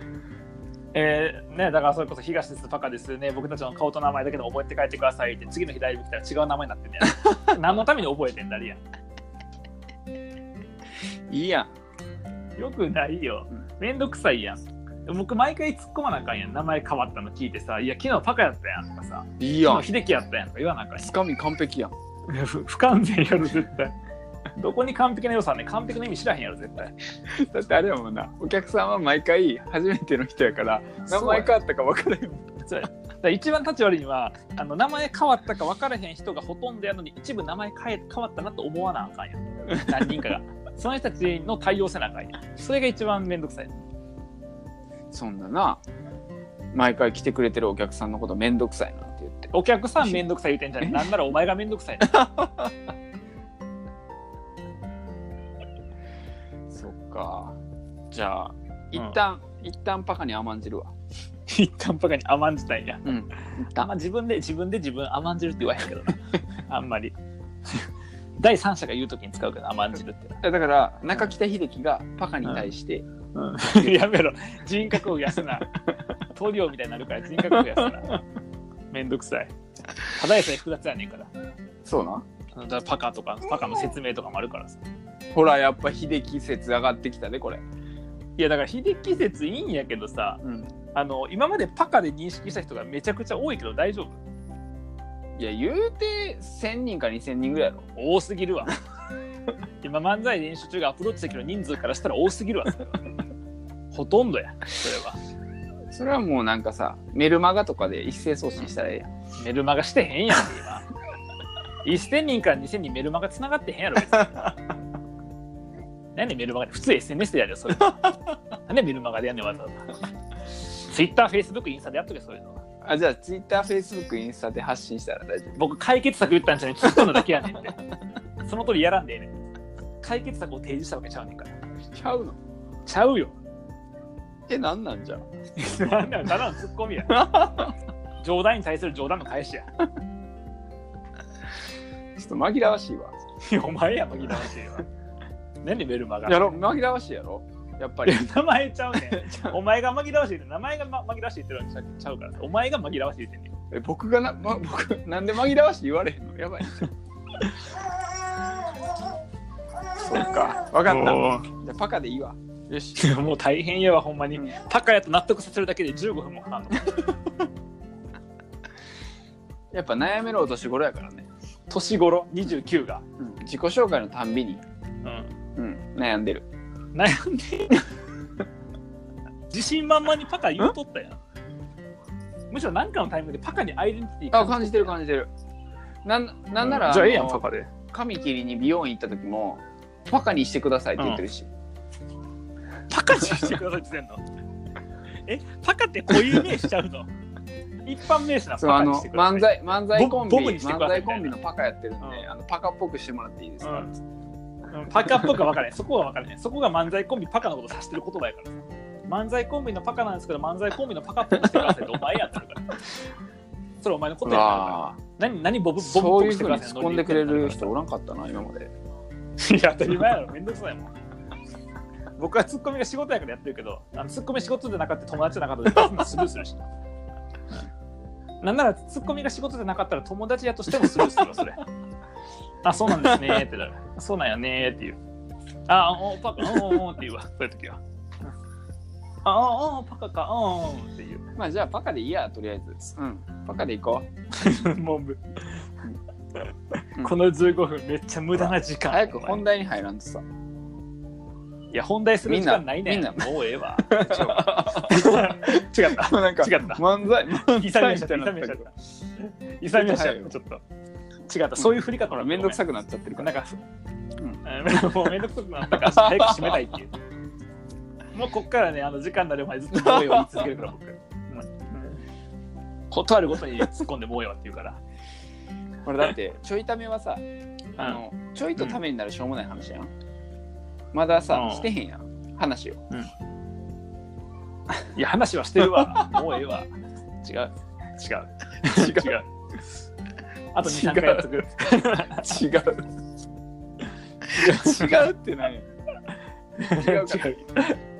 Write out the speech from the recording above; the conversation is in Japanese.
えー、ねだからそれこそ東ですパカですね僕たちの顔と名前だけでも覚えて帰ってくださいって次の日ライブ来たら違う名前になってんねや 何のために覚えてんだりやいいやんんよくないようんめんどくさいやん僕毎回突っ込まなあかんやん名前変わったの聞いてさ「いや昨日パカやったやん」とかさい「いや昨ん日秀樹やったやん」とか言わなあかんやんつかみ完璧やん いや ふ不完全やろ絶対どこに完璧な良さねん完璧な意味知らへんやろ絶対だってあれやもんなお客さんは毎回初めての人やから名前変わったか分からへんもんそうやら一番立ち悪いのはあの名前変わったか分からへん人がほとんどやのに一部名前変え変わったなと思わなあかんやん何人 かがその人たちの対応せなあかんやんそれが一番面倒くさいそんなな毎回来てくれてるお客さんのことめんどくさいなって言ってお客さん面倒くさい言うてんじゃんなんならお前が面倒くさいなそっかじゃあ一旦、一旦パカに甘んじるわ一旦バカに甘んじたんやうん一あん旦ま自分で自分で自分甘んじるって言わへんけどな あんまり第三者が言う時に使うけど甘んじるってだから中北秀樹がパカに対して、 やめろ人格を増やすな塗料みたいになるから人格を増やすなめんどくさいただでさえ複雑やねんからそうなだからパカとかパカの説明とかもあるからさほらやっぱ秀樹説上がってきたでこれいやだから秀樹説いいんやけどさうんあの今までパカで認識した人がめちゃくちゃ多いけど大丈夫いや言うて1000人か2000人ぐらいやろ多すぎるわ 今漫才練習中がアプローチしたけど人数からしたら多すぎるわ それはほとんどやそれはそれはもうなんかさメルマガとかで一斉送信したらええやんメルマガしてへんやん今1000人から2000人メルマガ繋がってへんやろ別に何でメルマガで普通 SNS でやるよそれ何でメルマガでやんねんわざわざ TwitterFacebook インスタでやっとけそういうのはあじゃあツイッターフェイスブックインスタで発信したら大丈僕解決策言ったんじゃねえ突っ込んだだけやねんってその通りやらんでええねん解決策を提示したわけちゃうねんから夫ちゃうのちゃうよえなんなんじゃなんだよただのツッコミ や冗談に対する冗談の返しやちょっと紛らわしいわいやお前や紛らわしいわ何でメルマガやろ紛らわしいやろやっぱ り名前ちゃうね ん。お前が紛らわしいって、名前が、ま、紛らわしいって言ってるわけちゃうから。お前が紛らわしいって言ってんねんえ僕がな、 ま、僕なんで紛らわしい言われへんのやばいそうかわかったじゃあパカでいいわよし、おーもう大変やわ、ほんまに。うんパカやと納得させるだけで15分もかかんの。やっぱ悩めるお年頃やからね、年頃、29が。うん、自己紹介のたんびに、うん。うん、悩んでる悩んで。自信満々にパカ言うとったやん。むしろ何かのタイミングでパカにアイデンティティあ感じてる感じてるなんなんなら、うじゃあええやん、のパカで。髪切りに美容院行った時もパカにしてくださいって言ってるし、パカにしてくださいって言ってんのえ、パカって固有名詞ちゃうの一般名詞なのそうパあカにのしてください漫才漫才コンビボブにしてく漫ださいみたいな才コンビのパカやってるんで、うんあのパカっぽくしてもらっていいですか、うんパカっぽくは分からへん。そこは分からへん。そこが漫才コンビパカのこと指してる言葉やから。漫才コンビのパカなんですけど、漫才コンビのパカっぽくしてくださいってお前やってるから。それお前のことうやから。わー何、何ボブ、ボブっそぽういくうしてふくうにださい突っ込んでくれる人いおらんかったな今まで や、当たり前やろ。めんどくさいもん。僕はツッコミが仕事やからやってるけど、あのツッコミ仕事じゃなかったら友達じゃなかったらスルーするし。なんならツッコミが仕事じゃなかったら友達やとしてもスルーするわ、それ。あ、そうなんですねーってなる。そうなんやねーっていう。あ、おパカ、おおおって言うわ、そういう時は。あ、おおパカか、おおっていう。まあじゃあパカでいいやとりあえずうんパカで行こもうむうんこの15分めっちゃ無駄な時う間。早く本題に入らんとさいや、本題する時間ないねみんなみもうええ わ。違う違った。なんか違った漫 才イ漫サミ才はしちみたゃいっにた。なイサミっはしちゃった。イサミはたけどしちゃった。ちょっと。違った。そういう振り方ほならんめんどくささくなっちゃってるくなかんらか、ううんんもうめんどくさくなったから、早く締めたいっていう。もうこっからね、あの時間になる前ずっともうええわ言い続けるから、僕。ことあるごとに突っ込んでもうええわって言うから。これだってちょいためはさあのちょいとためになるしょうもない話やんまださうんしてへんやん話をいや、話はしてるわ。もうええわ。違う。違う。 違う。あと2、3回やっとく。違う 違うって何や違うか違う。